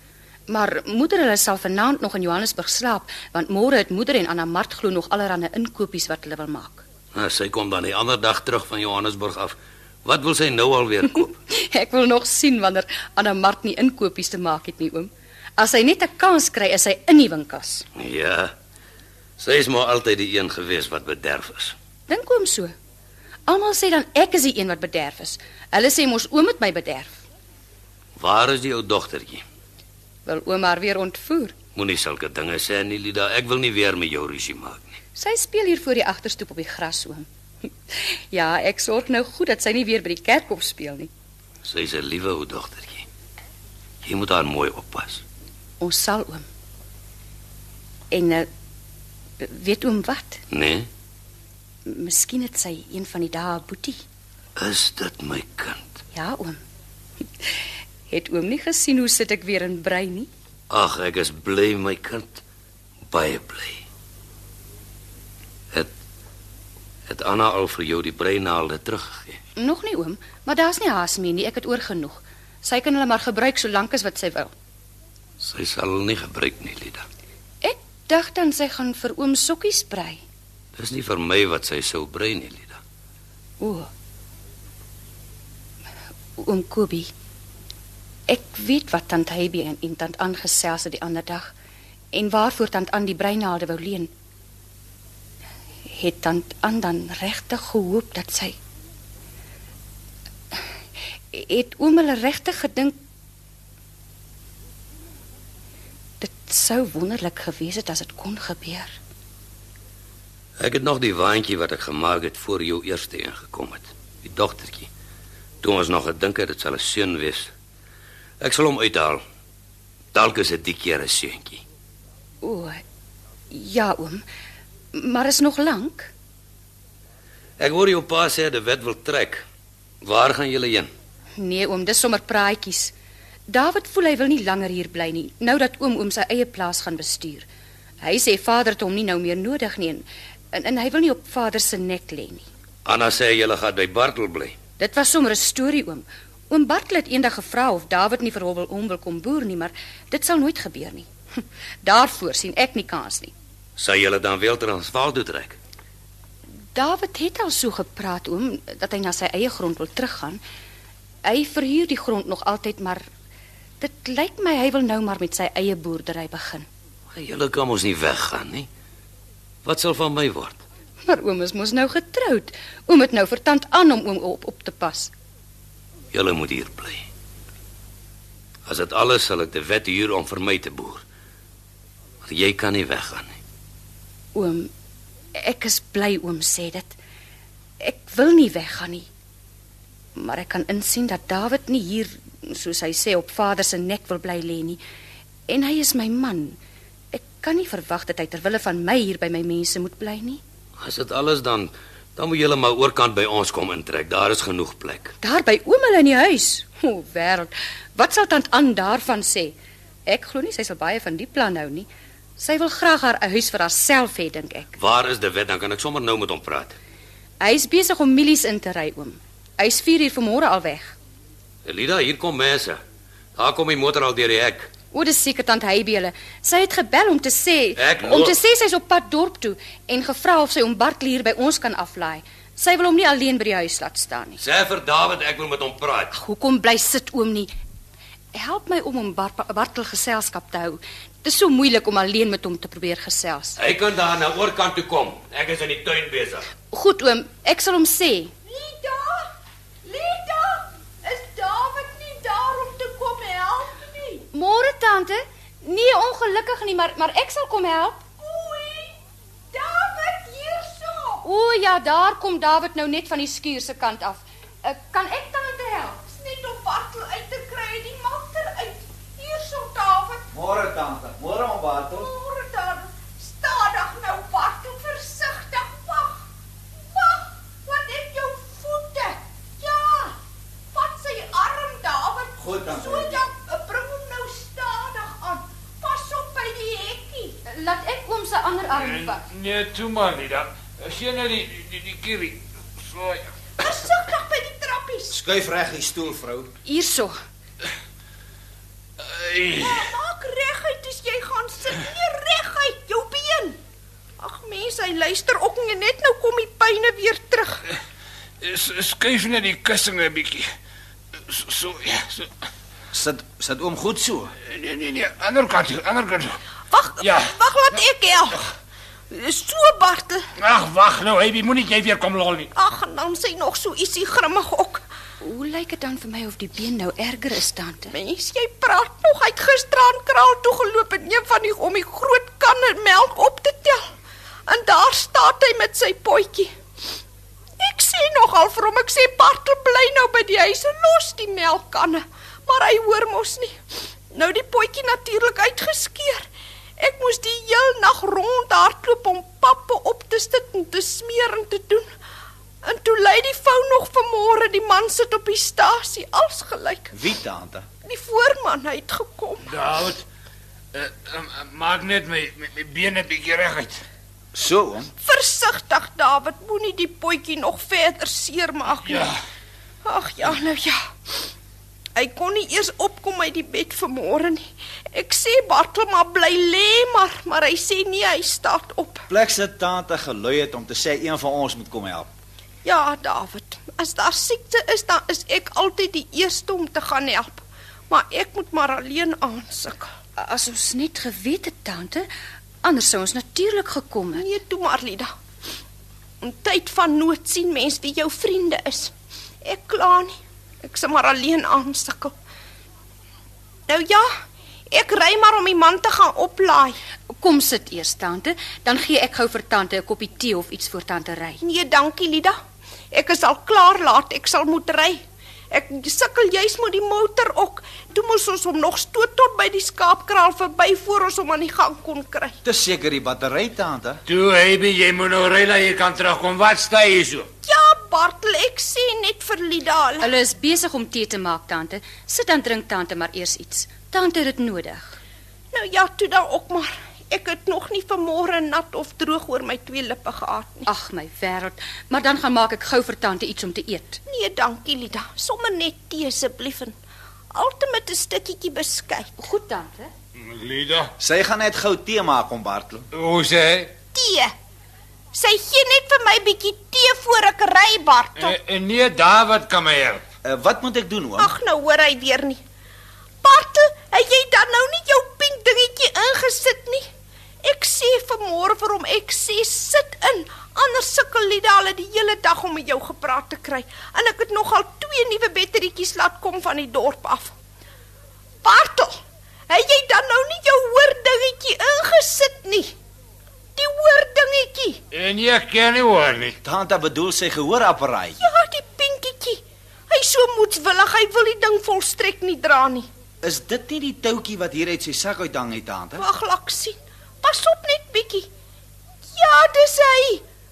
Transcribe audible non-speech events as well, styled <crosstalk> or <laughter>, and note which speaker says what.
Speaker 1: Maar moeder hulle sal vanaand nog in Johannesburg slaap, want môre het moeder en Anna Mart glo nog allerlei inkopies wat hulle wil maak.
Speaker 2: Nou, sy kom dan die ander dag terug van Johannesburg af. Wat wil sy nou alweer koop? <laughs>
Speaker 1: Ek wil nog sien wanneer Anna Mart nie inkopies te maak het nie, oom. As sy net 'n kans kry, is sy in die winkels.
Speaker 2: ja. Sy is maar altyd die een gewees wat bederf is.
Speaker 1: Dink oom so. Almal sê dan ek is die een wat bederf is. Hulle sê mos oom het my bederf.
Speaker 2: Waar is die ou dogtertjie?
Speaker 1: Wil oom haar weer ontvoer?
Speaker 2: Moenie sulke dinge sê nie, Lida. Ek wil nie weer met jou rusie maak nie.
Speaker 1: Sy speel hier voor die agterstoep op die gras oom. <laughs> Ja, ek sorg nou goed dat sy nie weer by die kerkhof speel nie.
Speaker 2: Sy's 'n liewe ou dogtertjie. Jy moet haar mooi oppas.
Speaker 1: Ons sal oom. En uh, weet oom wat?
Speaker 2: Nee?
Speaker 1: Miskien het sy een van die dae boetie.
Speaker 2: Is dit my kind?
Speaker 1: Ja, oom. <laughs> Het oom nie gesien hoe sit ek weer in brei nie?
Speaker 2: Ag, ek is bly my kind. Baie bly. Het het Anna al vir jou die breinaalde teruggegee?
Speaker 1: Nog nie oom, maar daar's nie haas meer nie. Ek het oor genoeg. Sy kan hulle maar gebruik solank as wat sy wil.
Speaker 2: Sy sal hulle nie gebruik nie, Lida.
Speaker 1: Ek dink dan sy gaan vir oom sokkies brei.
Speaker 2: Dis nie vir my wat sy sou brei nie, Lida.
Speaker 1: O. Oom Kobie. Ek weet wat tant Hebi en, en tant aangesels het die ander dag en waarvoor tant aan die breinaalde wou leen. Het tant aan dan regtig gehoop dat sy het oom hulle regtig gedink dit sou wonderlik gewees het as dit kon gebeur.
Speaker 2: Ek het nog die waantjie wat ek gemaak het voor jou eerste ingekom het. Die dogtertjie. Toe ons nog gedink het dit sal 'n seun wees. Ek sal hom uithaal. Dalk is dit die keer 'n seuntjie.
Speaker 1: O, ja oom. Maar is nog lank?
Speaker 2: Ek hoor jou pa sê die wet wil trek. Waar gaan julle heen?
Speaker 1: Nee oom, dis sommer praatjies. David voel hy wil nie langer hier bly nie, nou dat oom oom sy eie plaas gaan bestuur. Hy sê vader het hom nie nou meer nodig nie en en, en hy wil nie op vader se nek lê nie.
Speaker 2: Anna sê julle gaan by Bartel bly.
Speaker 1: Dit was sommer 'n storie oom. Oom Bartel het eendag gevra of David nie vir hom wil om wil kom boer nie, maar dit sal nooit gebeur nie. <laughs> Daarvoor sien ek nie kans nie.
Speaker 2: Sal julle dan weer Transvaal toe trek?
Speaker 1: David het al so gepraat oom dat hy na sy eie grond wil teruggaan. Hy verhuur die grond nog altyd, maar dit lyk my hy wil nou maar met sy eie boerdery begin.
Speaker 2: Julle kan mos nie weggaan nie. Wat sal van my word?
Speaker 1: Maar oom is mos nou getroud. Oom het nou vir tant aan om oom op op te pas.
Speaker 2: Julle moet hier bly. As dit alles sal ek die wet huur om vir my te boer. Want jy kan nie weggaan nie.
Speaker 1: Oom, ek is bly oom sê dit. Ek wil nie weggaan nie. Maar ek kan insien dat David nie hier soos hy sê op vader se nek wil bly lê nie. En hy is my man. Ek kan nie verwag dat hy ter wille van my hier by my mense moet bly nie.
Speaker 2: As dit alles dan dan moet julle maar oorkant by ons kom intrek. Daar is genoeg plek.
Speaker 1: Daar by oom hulle in die huis. O, wêreld. Wat sal tant aan daarvan sê? Ek glo nie sy sal baie van die plan hou nie. Sy wil graag haar huis vir haarself hê, dink ek.
Speaker 2: Waar is De Wet? Dan kan ek sommer nou met hom praat.
Speaker 1: Hy is besig om mielies in te ry, oom. Hy's 4 uur vanmôre al weg.
Speaker 2: Elida, hier kom mense. Daar kom die motor al deur die hek.
Speaker 1: O, dis seker tant Heybie hulle. Sy het gebel om te sê
Speaker 2: Ek
Speaker 1: om te sê sy's op pad dorp toe en gevra of sy om Bartley hier by ons kan aflaai. Sy wil hom nie alleen by die huis laat staan nie.
Speaker 2: Sê vir David ek wil met hom praat.
Speaker 1: Ag, hoekom bly sit oom nie? Help my om hom Bart Bartel geselskap te hou. Dit is so moeilik om alleen met hom te probeer gesels.
Speaker 2: Hy kan daar na oorkant toe kom. Ek is in die tuin besig.
Speaker 1: Goed oom, ek sal hom sê.
Speaker 3: Lida! Lida! Is David nie daar om te kom help nie?
Speaker 1: Môre tante. Nee, ongelukkig nie, maar maar ek sal kom help.
Speaker 3: Oei! David hierso!
Speaker 1: O ja, daar kom David nou net van die skuur se kant af. Uh, kan ek tante help?
Speaker 3: Dis net om Bartel uit te kry uit die motor uit. Hierso David.
Speaker 4: Môre tante, môre oom Bartel.
Speaker 3: Môre dan. Stadig nou Bartel, versigtig. Wag. Wag. Wat het jou voete? Ja. Vat sy arm David.
Speaker 4: Goed, dankie.
Speaker 3: So ja, bring hom nou stadig aan. Pas op by die hekkie.
Speaker 1: Laat ek oom se ander arm
Speaker 5: toe maar nie dan. As jy nou die die, die kierie. So ja.
Speaker 3: Versigtig by die trappies.
Speaker 4: Skuif reg die stoel, vrou.
Speaker 1: Hierso.
Speaker 5: Ai,
Speaker 3: Maak reguit as jy gaan sit. Nee, reguit jou been. Ag mense, hy luister ook nie net nou kom die pyne weer terug.
Speaker 5: s- skuif net die kussing 'n bietjie. So, so ja, so.
Speaker 4: Sit sit oom goed so.
Speaker 5: Nee nee nee, ander kant, ander kant.
Speaker 3: Wag,
Speaker 5: Ja.
Speaker 3: wag laat ek help. So Bartel.
Speaker 5: Ag, wag nou, hy moenie jy weer kom lol nie.
Speaker 3: Ag, en dan sê nog so ietsie grimmig ook.
Speaker 1: Hoe lyk dit dan vir my of die been nou erger is tante?
Speaker 3: Mens, jy praat nog uit gisteraan kraal toe geloop en een van die om die groot kanne melk op te tel. En daar staan hy met sy potjie. Ek sê nogal vir hom, ek sê Bartel bly nou by die huis en los die melkkanne, maar hy hoor mos nie. Nou die potjie natuurlik uitgeskeur. Ek moes die heel nag rond hardloop om pappe op te sit en te smeer en te doen. En toe lei die vrou nog vanmôre, die man sit op die stasie, als gelyk.
Speaker 4: Wie tante?
Speaker 3: Die voorman hy het gekom.
Speaker 5: Daud. Uh, um, maak net my my, my bene bietjie reguit.
Speaker 4: So oom.
Speaker 3: Versigtig, David, moenie die potjie nog verder seermaak nie.
Speaker 5: Ja.
Speaker 3: Ag ja, nou ja. Hy kon nie eers opkom uit die bed vanmôre nie. Ek sê Bartel maar bly lê maar, maar hy sê nee, hy staan op.
Speaker 4: Plek sit tante gelui het om te sê een van ons moet kom help.
Speaker 3: Ja, David, as daar siekte is, dan is ek altyd die eerste om te gaan help. Maar ek moet maar alleen aansukkel.
Speaker 1: As ons net geweet het tante, anders sou ons natuurlik gekom het.
Speaker 3: Nee, toe maar, Lida. In tyd van nood sien mens wie jou vriende is. Ek kla nie. Ek se maar alleen aansukkel. Nou ja, ek ry maar om die man te gaan oplaai.
Speaker 1: Kom sit eers tante, dan gee ek gou vir tante 'n koppie tee of iets voor tante ry.
Speaker 3: Nee, dankie, Lida. Ek is al klaar laat. Ek sal moet ry. Ek sukkel juis met die motor ook. Toe moes ons hom nog stoot tot by die skaapkraal verby voor ons hom aan die gang kon kry.
Speaker 4: Dis seker die battery tante.
Speaker 5: Toe hy by jy moet nou ry dat jy kan terugkom. Wat staan jy so?
Speaker 3: Bartel, ek sê net vir Lida. hulle-
Speaker 1: is besig om tee te maak tante. Sit dan drink tante maar eers iets. Tante het dit nodig.
Speaker 3: Nou ja, toe dan ook maar. Ek het nog nie vanmôre nat of droog oor my twee lippe gehad nie.
Speaker 1: Ag my wêreld, maar dan gaan maak ek gou vir tante iets om te eet.
Speaker 3: Nee, dankie Lida. Sommige net tee asseblief en altyd 'n stukkietjie beskei.
Speaker 1: Goed tante.
Speaker 5: Lida.
Speaker 4: Sy gaan net gou tee maak om Bartel.
Speaker 5: Hoe sê?
Speaker 3: Tee. Sy gee net vir my bietjie tee voor ry, Bartel.
Speaker 5: En, en nee, David kan my help.
Speaker 4: Uh, wat moet ek doen oom?
Speaker 3: Ag nou hoor hy weer nie. Bartel, het jy dan nou nie jou pink dingetjie ingesit nie? Ek sê vanmôre vir hom, ek sê sit in. Anders sukkel Lida al die hele dag om met jou gepraat te kry. En ek het nogal twee nuwe batterietjies laat kom van die dorp af. Bartel, het jy dan nou nie jou hoordingetjie ingesit nie? Die hoordingetjie.
Speaker 5: En jy ken nie hoor nie.
Speaker 4: Tante bedoel sy gehoorapparaat.
Speaker 3: Ja, die pinkietjie. Hy so moetswillig. Hy wil die ding volstrek nie dra nie.
Speaker 4: Is dit nie die toutjie wat hier uit sy sak uithang het, tante?
Speaker 3: Wag, laat ek sien. Pas op net bietjie. Ja, dis hy.